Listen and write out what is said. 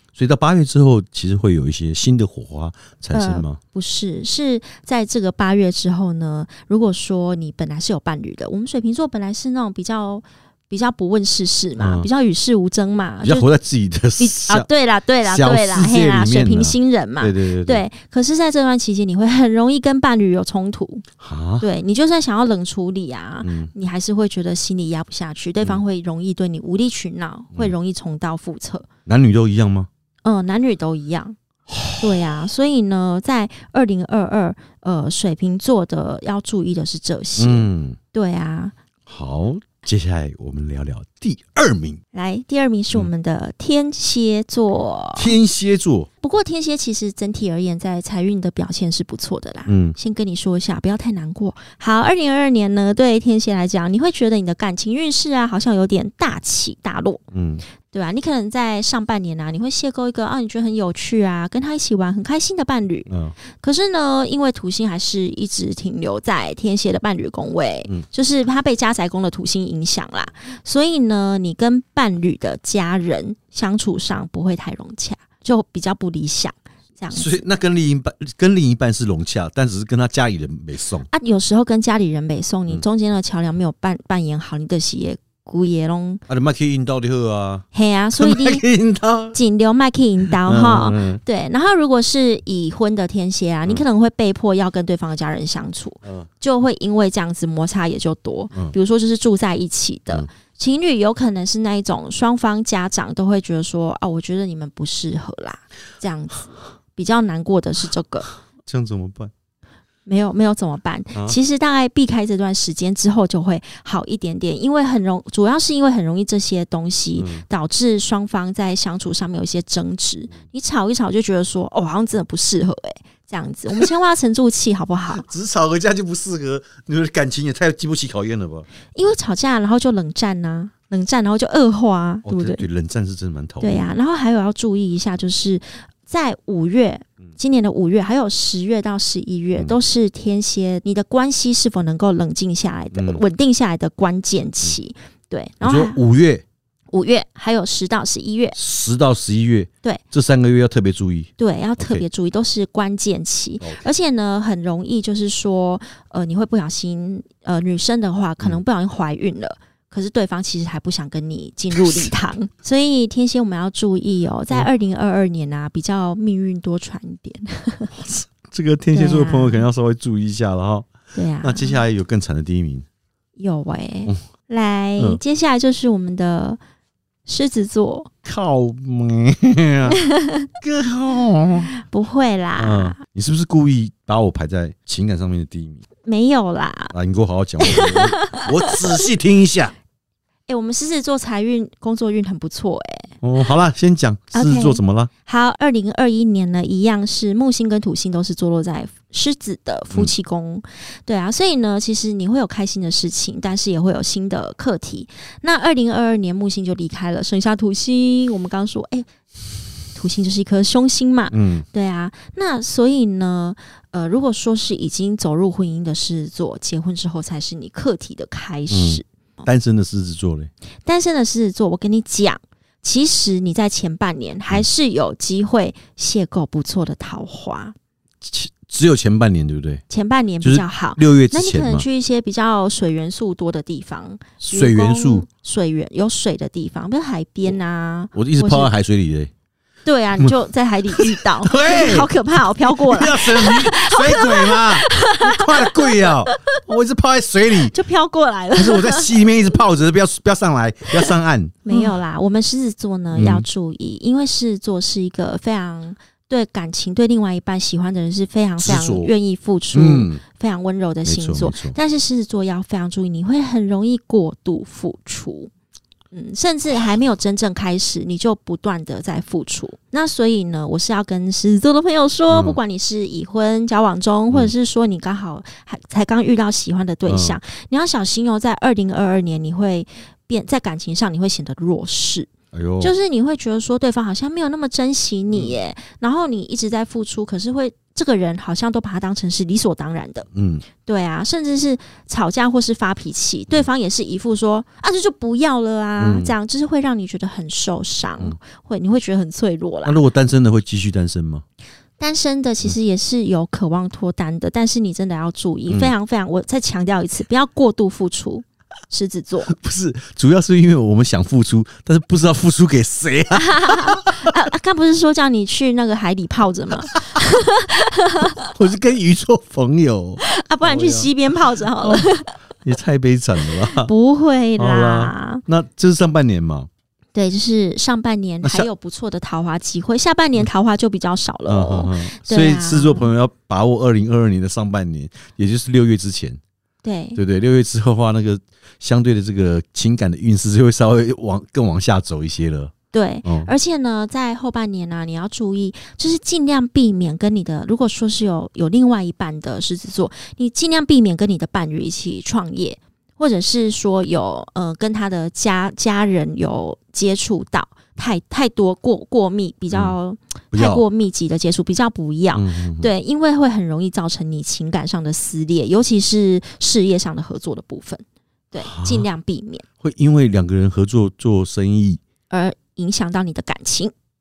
所以到八月之后，其实会有一些新的火花产生吗？不是是在这个八月之后呢？如果说你本来是有伴侣的，我们水瓶座本来是那种比较比较不问世事嘛，嗯比较与世无争嘛，比较啊就活在自己的比想啊，对啦，对啦，小对啦，世界嘿啦，里面水呢瓶星人嘛。对对对对，可是在这段期间，你会很容易跟伴侣有冲突。啊，对你就算想要冷处理啊，嗯你还是会觉得心里压不下去，对方会容易对你无理取闹，会嗯容易重蹈覆辙。男女都一样吗？嗯，男女都一样。对呀、所以呢，在二零二二，呃，水瓶座的要注意的是这些。嗯，对啊，好，接下来我们聊聊第二名来，第二名嗯是我们的天蝎座。天蝎座，不过天蝎其实整体而言，在财运的表现是不错的啦。嗯先跟你说一下，不要太难过。好，二零二二年呢，对天蝎来讲，你会觉得你的感情运势啊，好像有点大起大落。嗯对啊，你可能在上半年啊，你会邂逅一个啊，你觉得很有趣啊，跟他一起玩很开心的伴侣。嗯可是呢，因为土星还是一直停留在天蝎的伴侣宫位，嗯就是他被家宅宫的土星影响啦，所以呢，你跟伴侣的家人相处上不会太融洽，就比较不理想这样所以子。那跟另一半跟另一半是融洽，但只是跟他家里人没送，啊，有时候跟家里人北送，你嗯中间的桥梁没有扮扮演好，你的喜也姑爷拢啊，你麦可以引到的后啊，嘿啊，所以麦你哦可以引到，紧留麦克引导哈。嗯对，然后如果是已婚的天蝎啊，你嗯可能会被迫要跟对方的家人相处，嗯就会因为这样子摩擦也就多。嗯比如说就是住在一起的，嗯情侣有可能是那一种双方家长都会觉得说啊，我觉得你们不适合啦，这样子比较难过的是这个。这样怎么办？没有没有怎么办？啊其实大概避开这段时间之后就会好一点点，因为很容，主要是因为很容易这些东西嗯导致双方在相处上面有一些争执，你吵一吵就觉得说哦，好像真的不适合哎、这样子，我们千万要沉住气，好不好？只吵个架就不适合，你们的感情也太经不起考验了吧？因为吵架然后就冷战呐、冷战然后就恶化、啊，对不对？哦对，冷战是真的蛮讨厌。对呀、啊然后还有要注意一下，就是在五月嗯，今年的五月，还有十月到十一月，嗯都是天蝎你的关系是否能够冷静下来的、嗯稳定下来的关键期。对，然你后说还五月五月还有十到十一月，十到十一月，对，这三个月要特别注意。对，要特 OK 哦别注意，都是关键期。 OK 而且呢，很容易就是说，呃，你会不小心，呃，女生的话可能嗯不小心怀孕了。可是对方其实还不想跟你进入 礼堂，所以天蝎我们要注意哦，嗯在二零二二年啊，比较命运多舛一点。这个天蝎座的朋友对啊可能要稍微注意一下了哈。对啊，那接下来有更惨的第一名，有哎、嗯来，嗯接下来就是我们的狮子座，靠妹啊，哥好 不会啦，嗯，你是不是故意把我排在情感上面的第一名没有啦，啊？你给我好好讲，我我 我仔细听一下。哎、我们狮子座财运、工作运很不错哎、哦，好啦，先讲狮 OK 子座怎么了？好，二零二一年呢，一样是木星跟土星都是坐落在狮子的夫妻宫，对啊，所以呢，其实你会有开心的事情，但是也会有新的课题。那二零二二年木星就离开了，剩下土星，我们刚说，哎、土星就是一颗凶星嘛，嗯，对啊，那所以呢，呃，如果说是已经走入婚姻的狮子座，结婚之后才是你课题的开始。单身的狮子座嘞，单身的狮子座，我跟你讲，其实你在前半年还是有机会邂逅不错的桃花，其只有前半年对不对？前半年比较好。六月那之你可前能嘛，去一些比较水元素多的地方，比如水元素说，水源有水的地方，比如海边啊， 我一直泡在海水里嘞。，对啊，你就在海里遇到 对 好可怕哦，飘过不来 要水泥水鬼嘛，你快了贵啊！我一直泡在水里，就飘过来了 可。是我在溪里面一直泡着，不要不要上来，不要上岸。没有啦，我们狮子座呢嗯要注意，因为狮子座是一个非常对感情、对另外一半喜欢的人是非常非执着常愿意付出、嗯，非常温柔的没星错座没。错。但是狮子座要非常注意，你会很容易过度付出，嗯，甚至还没有真正开始，你就不断的在付出。那所以呢，我是要跟狮子座的朋友说，嗯不管你是已婚交往中，或者是说你刚好还才刚遇到喜欢的对象，你要小心哦，在二零二二年你会变在感情上你会显得弱势。哎呦，就是你会觉得说对方好像没有那么珍惜你耶，然后你一直在付出，可是会这个人好像都把他当成是理所当然的，嗯，对啊，甚至是吵架或是发脾气，对方也是一副说啊这就不要了啊，嗯这样就是会让你觉得很受伤，嗯会你会觉得很脆弱那啦。如果单身的会继续单身吗？单身的其实也是有渴望脱单的，但是你真的要注意，嗯非常非常，我再强调一次，不要过度付出。狮子座 不是，主要是因为我们想付出，但是不知道付出给谁啊。 啊，啊刚不是说叫你去那个海里 泡着吗？我是跟鱼做朋友，啊，不然哦去溪边泡着好了。也太悲惨了吧？ 不会哦好啦，那这是上半年嘛？对，就是上半年那下还有不错的桃花机会，下半年桃花就比较少了嗯嗯哦。嗯。对啊所以狮子座朋友要把握二零二二年的上半年，也就是六月之前，对，对不对？六月之后的话，那个相对的这个情感的运势就会稍微往更往下走一些了。对。哦，而且呢，在后半年呢、你要注意，就是尽量避免跟你的，如果说是有有另外一半的狮子座，你尽量避免跟你的伴侣一起创业，或者是说有呃跟他的家家人有接触到太太多过过密，比较、嗯不太要，过密集的接触，比较不要。嗯嗯嗯对，因为会很容易造成你情感上的撕裂，尤其是事业上的合作的部分，对，尽量避免，会因为两个人合作做生意，而影响到你的感情。